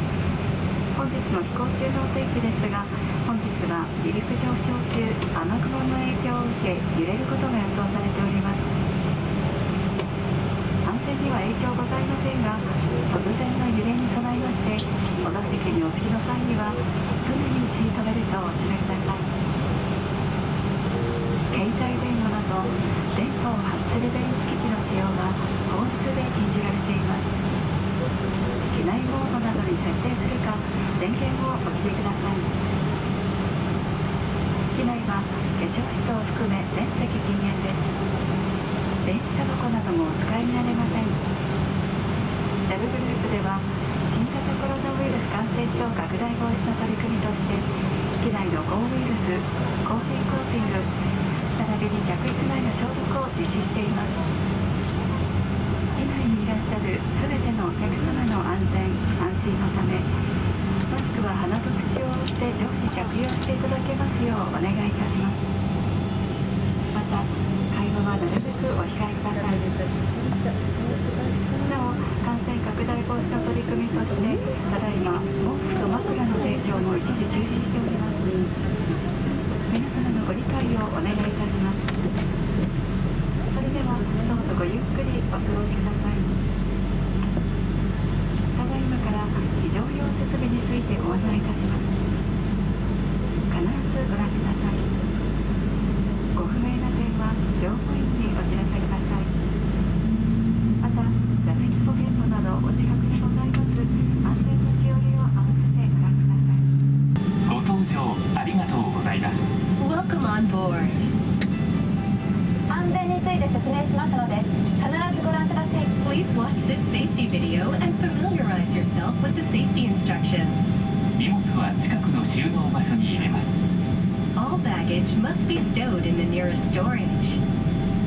本日の飛行中のお天気ですが本日は離陸上昇中雨雲の影響を受け揺れることが予想されております安全には影響ございませんが突然の揺れに備えましてお座席にお着きの際には常にシートベルトをお締めください携帯電話など電波を発する電気機器の使用は法律で禁じられます。内モードなどに設定するか電源をお切りください。機内は化粧室を含め全席禁煙です。電子タバコなどもお使いになれません。JAL グループでは新型コロナウイルス感染症拡大防止の取り組みとして機内の抗ウイルス抗菌コーティング並びに客室内の消毒を実施しています。内にいらっしゃる全てのお客様の安全安心のためマスクは鼻と口を覆って常時着用していただけますようお願いいたします。また会話はなるべくお控えくださいなお感染拡大防止の取り組みとしてただいま毛布と枕の提供も一時中止しておりますご理解をお願いいたしますそれではどうぞごゆっくりお過ごしくださいただいまから非常用設備についてご案内いたします必ずご覧くださいご不明な点は乗務員にお知らせくださいまた座席ポケットなどお近くにございます安全のしおりを合わせてご覧くださいご搭乗ありがとうございます Welcome on board. 安全について説明しますので必ずご覧ください Please watch this safety video and familiarize yourself with the safety instructions. 荷物は近くの収納場所に入れます All baggage must be stowed in the nearest storage.